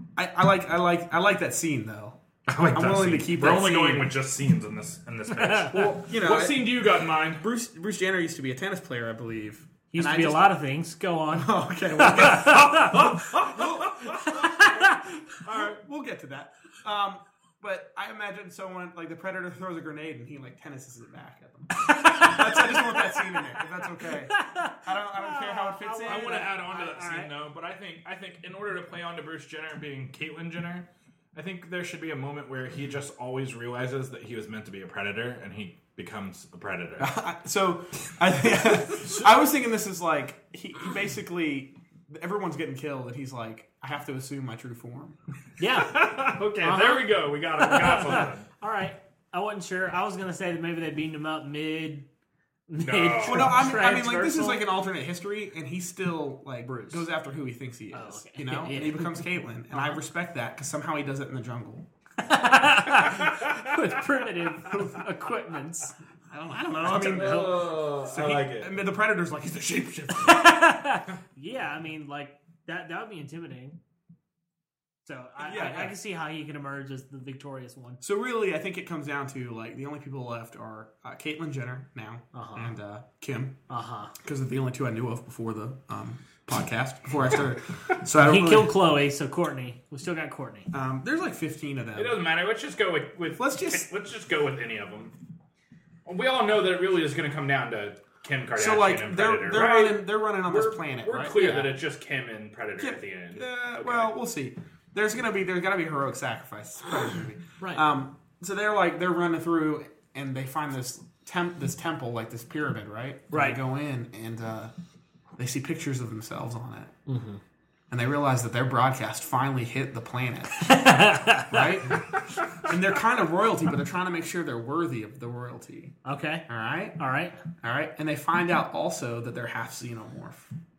I, I like I like I like that scene though. I like I'm that willing to scene. keep We're that only scene. going with just scenes in this in this pitch. Well, you know, what I- scene do you got in mind? Bruce Bruce Jenner used to be a tennis player, I believe. Used And to I be just- a lot of things. Go on. Oh, okay, well, All right. we'll get to that. Um, but I imagine someone like the predator throws a grenade and he like tennises it back at them. that's, I just want that scene in there. If that's okay. I don't. I don't care how it fits in. I want to add on to All that right. scene though, but I think I think in order to play on to Bruce Jenner being Caitlyn Jenner, I think there should be a moment where he just always realizes that he was meant to be a predator and he becomes a predator. I- so I, think, I was thinking this is like he, he basically everyone's getting killed and he's like I have to assume my true form. Yeah. Uh-huh. okay, there we go. We got it. We got something. All right. I wasn't sure. I was gonna say that maybe they beamed him up mid. mid Well, no, I mean, I mean, like this is transversal. like an alternate history, and he still like Bruce. goes after who he thinks he is, Oh, okay. Uh-huh. you know, Yeah. and he becomes Caitlyn, and I respect that because somehow he does it in the jungle. with primitive equipments. I don't, I don't know. I mean, uh, I like I it. mean, the predator's like he's a shapeshifter. Yeah, I mean, like that. That would be intimidating. So I, Yeah, I, yeah. I can see how he can emerge as the victorious one. So really, I think it comes down to like the only people left are uh, Caitlyn Jenner now Uh-huh. and uh, Kim Uh huh. because they're the only two I knew of before the um, podcast before I started. So I don't. He really- killed Chloe, so Courtney. We still got Courtney. Um, there's like 15 of It them. doesn't matter. Let's just go with, with Let's just- let's just go with any of them. We all know that it really is going to come down to Kim Kardashian So like and they're Predator. they're right? running they're running on we're, this planet. We're right? clear Yeah. that it's just Kim and Predator at the end. Uh, Okay. Well, we'll see. There's gonna be there's gotta be heroic sacrifices. It's a Predator movie. Right. Um. So they're like they're running through and they find this temp this temple like this pyramid right. And Right. They go in and uh, they see pictures of themselves on it. Mm-hmm. And they realize that their broadcast finally hit the planet, right? and they're kind of royalty, but they're trying to make sure they're worthy of the royalty. Okay. All right, All right. all right. And they find out also that they're half xenomorph.